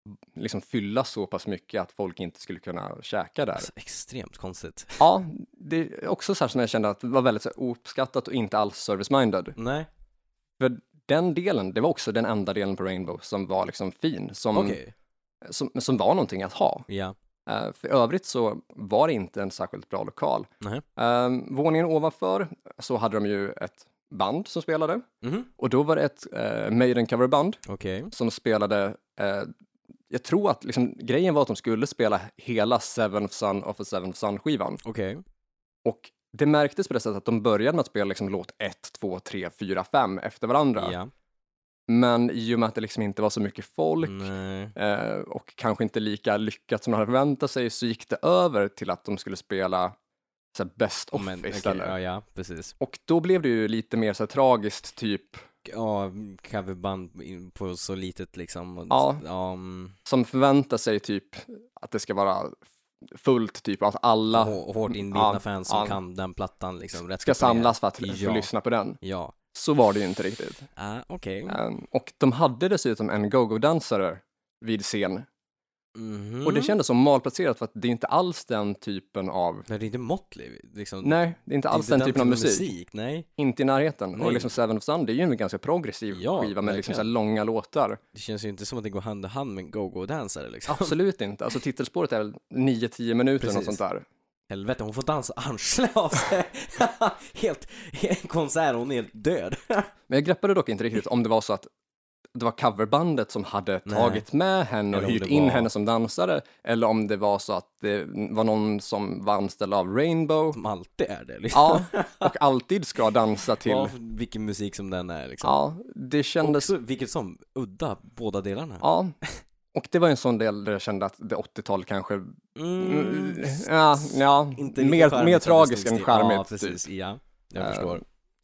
liksom fylla så pass mycket att folk inte skulle kunna käka där. Alltså, extremt konstigt. Ja, det är också så här som jag kände att det var väldigt så här, ouppskattat och inte alls service-minded. Nej, För den delen, det var också den enda delen på Rainbow som var liksom fin, som, okej. som, som var någonting att ha. Ja. Eh, För övrigt så var det inte en särskilt bra lokal. Nej. Eh, Våningen ovanför så hade de ju ett band som spelade Mhm. och då var det ett eh, Maiden-coverband Okej. som spelade, eh, jag tror att liksom, grejen var att de skulle spela hela Seven of Sun of a Seven of Sun-skivan. Okej. Och det märktes på det sättet att de började med att spela liksom låt 1, 2, 3, 4, 5 efter varandra. Ja. Men i och med att det liksom inte var så mycket folk Nej. eh, och kanske inte lika lyckat som de hade förväntat sig så gick det över till att de skulle spela så här, Best of Men, okej, istället. ja, ja, precis. Och då blev det ju lite mer så här, tragiskt, typ Ja, coverband in- på så litet liksom. och- Ja. ja mm. som förväntar sig typ att det ska vara fullt, typ att alla Hå- hårt inbitna Ja, fans som ja. kan den plattan liksom rätt ska upp och ner. samlas för att få Ja. lyssna på den. Ja, Så var det ju inte riktigt. ah, okej. Ehm, Och de hade dessutom en go-go-dansare vid scen. Mhm. Och det kändes som malplacerat för att det är inte alls den typen av... Men det är inte Motley liksom. det Nej, det är inte är alls inte den typen av musik. Nej, Inte i närheten. Nej. Och liksom Seven of Sun, det är ju en ganska progressiv Ja, skiva med liksom verkligen. så här långa låtar. det känns ju inte som att det går hand i hand med go-go-dansare liksom. Absolut inte. Alltså titelspåret är väl 9-10 minuter och Precis. sånt där. Helvete, hon får dansa arslet av sig. helt, i en konsert, hon är helt död. Men jag greppade dock inte riktigt om det var så att det var coverbandet som hade Nej. tagit med henne och Eller om hyrt det in var- henne som dansare eller om det var så att det var någon som var anställd av Rainbow. Som alltid är det liksom. Ja, och alltid ska dansa till. Ja, vilken musik som den är liksom. Ja, det kändes Också, vilket som, udda båda delarna. Ja, och det var en sån del där jag kände att det 80-tal kanske, Mm, ja, ja inte lika mer, charmigt mer av tragiskt historiskt. än charmigt. Ja, typ. precis. Ja, jag Eh, förstår.